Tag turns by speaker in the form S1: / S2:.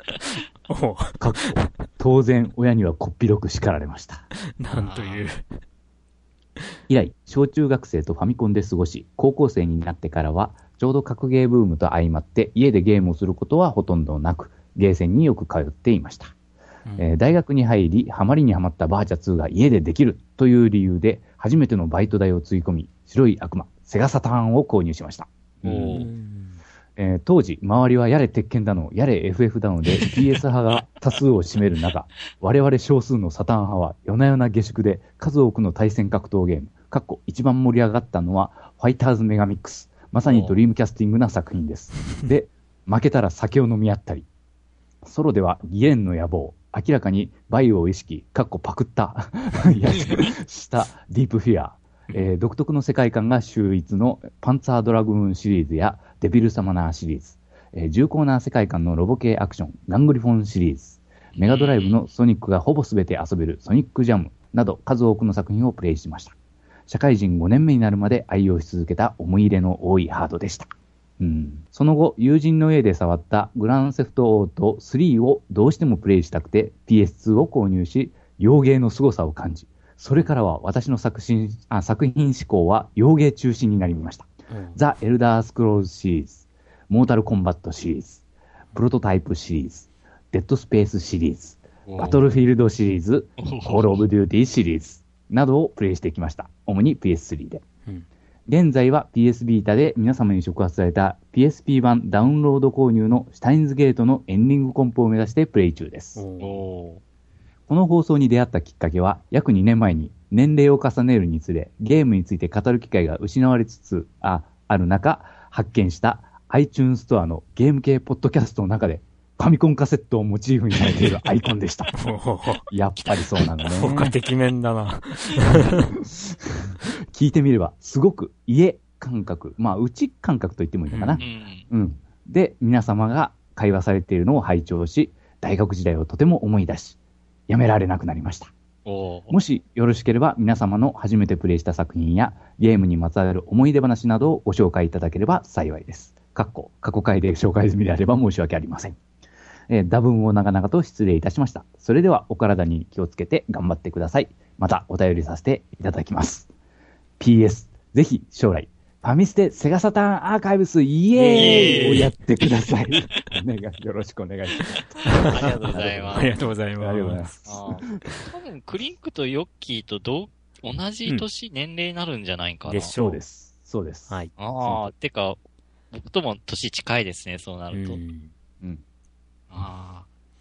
S1: おう
S2: 当然、親にはこっぴどく叱られました。
S1: なんという。
S2: 以来、小中学生とファミコンで過ごし、高校生になってからは、ちょうど格ゲーブームと相まって、家でゲームをすることはほとんどなく、ゲーセンによく通っていました。えー大学に入り、ハマりにはまったバーチャ2が家でできるという理由で、初めてのバイト代をつぎ込み、白い悪魔、セガサターンを購入しました。
S3: お
S1: う
S3: うん
S2: えー当時、周りはやれ鉄拳だの、やれ FF だので、PS 派が多数を占める中、我々少数のサターン派は夜な夜な下宿で数多くの対戦格闘ゲーム、かっこ一番盛り上がったのは、ファイターズメガミックス。まさにドリームキャスティングな作品です。で、負けたら酒を飲み合ったり、ソロでは義援の野望、明らかにバイオを意識、かっこパクった、やつしたディープフィア、えー独特の世界観が秀逸のパンツァードラグーンシリーズやデビルサマナーシリーズ、えー重厚な世界観のロボ系アクション、ガングリフォンシリーズ、メガドライブのソニックがほぼ全て遊べるソニックジャムなど数多くの作品をプレイしました。社会人5年目になるまで愛用し続けた思い入れの多いハードでした。うん、その後、友人の家で触ったグランセフトオート3をどうしてもプレイしたくて PS2 を購入し、洋芸の凄さを感じ、それからは私の作品あ作品志向は洋芸中心になりました。
S1: うん
S2: ザ・エルダースクロールズシリーズ、モータルコンバットシリーズ、プロトタイプシリーズ、デッドスペースシリーズ、バトルフィールドシリーズ、コールオブデューティーシリーズなどをプレイしてきました。主に PS3 で。
S1: うん
S2: 現在は PS ビータで皆様に触発された PSP 版ダウンロード購入のシュタインズゲートのエンディングコンプを目指してプレイ中です。
S1: おー
S3: お
S2: この放送に出会ったきっかけは約2年前に年齢を重ねるにつれゲームについて語る機会が失われつつあある中発見した iTunes ストアのゲーム系ポッドキャストの中でファミコンカセットをモチーフにされている アイコンでした。やっぱり そうなのね。
S1: 効果的面だな。
S2: 聞いてみれば、すごく家感覚、まあ、うち感覚と言ってもいいのかな
S3: ーう。ん。
S2: うん。で、皆様が会話されているのを拝聴し、大学時代をとても思い出し、やめられなくなりました。
S3: おー
S2: もしよろしければ、皆様の初めてプレイした作品や、ゲームにまつわる思い出話などをご紹介いただければ幸いです。かっこ、過去回で紹介済みであれば申し訳ありません。えー、打分を長々と失礼いたしました。それでは、お体に気をつけて頑張ってください。またお便りさせていただきます。PS、ぜひ将来、ファミステセガサターンアーカイブスイエーイをやってください。お願いよろしくお願いします。
S3: ありがとうございま
S1: あ
S3: す
S1: り。がとうございます。
S2: ありがとうございます。
S3: あー多分、クリンクとヨッキーと同、同じ年、年齢になるんじゃないかな。
S1: でし
S2: そ
S1: ょ
S2: うです。そうです。
S1: はい。
S3: ああ、てか、僕とも年近いですね、そうな
S1: う
S3: ると。
S1: ん
S3: あ